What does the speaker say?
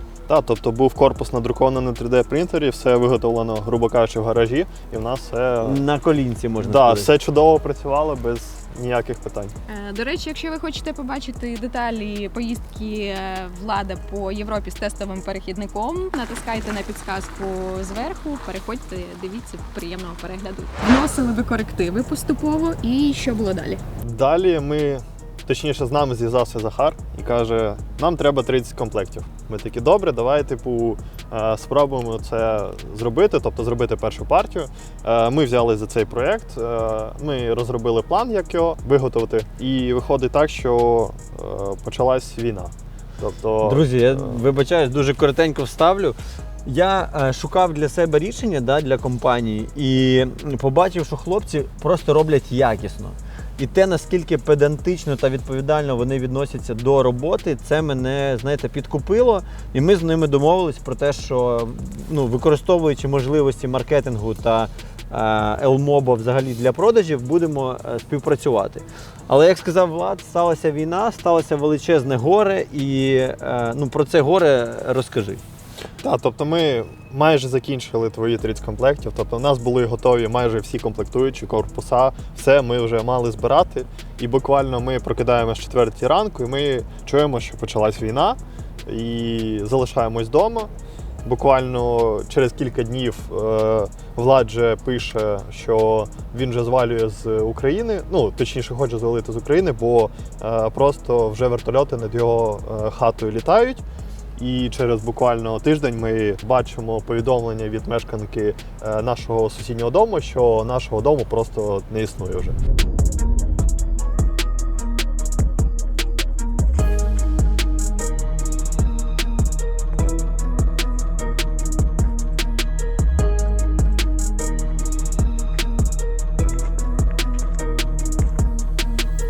Та, тобто був корпус надрукований на 3D принтері, все виготовлено, грубо кажучи, в гаражі, і в нас все, На колінці можна да, сказати. все чудово працювало без ніяких питань. Е, До речі, якщо ви хочете побачити деталі поїздки е, влада по Європі з тестовим перехідником, натискайте на підсказку зверху, переходьте, дивіться приємного перегляду. Вносили ви корективи поступово, і що було далі? Далі ми, точніше, з нами зв'язався Захар і каже: нам треба 30 комплектів. Ми такі, добре, давай, типу, е, спробуємо це зробити, тобто зробити першу партію. Е, Ми взяли за цей проєкт, е, ми розробили план, як його виготовити, і виходить так, що почалась війна. Тобто, Друзі, я вибачаюсь, дуже коротенько вставлю. Я е, шукав для себе рішення да, для компанії і побачив, що хлопці просто роблять якісно. І те, наскільки педантично та відповідально вони відносяться до роботи, це мене, знаєте, підкупило. І ми з ними домовились про те, що ну, використовуючи можливості маркетингу та Елмоба взагалі для продажів, будемо е, співпрацювати. Але як сказав Влад, сталася війна, сталося величезне горе, і е, ну, про це горе розкажи. Так, тобто ми майже закінчили твої 30 комплектів. Тобто, в нас були готові майже всі комплектуючі корпуса, все ми вже мали збирати. І буквально ми прокидаємося 4 ранку, і ми чуємо, що почалась війна, і залишаємось вдома. Буквально через кілька днів е, Влад же пише, що він вже звалює з України. Ну, точніше, хоче звалити з України, бо е, просто вже вертольоти над його е, хатою літають. І через буквально тиждень ми бачимо повідомлення від мешканки е, нашого сусіднього дому, що нашого дому просто не існує вже.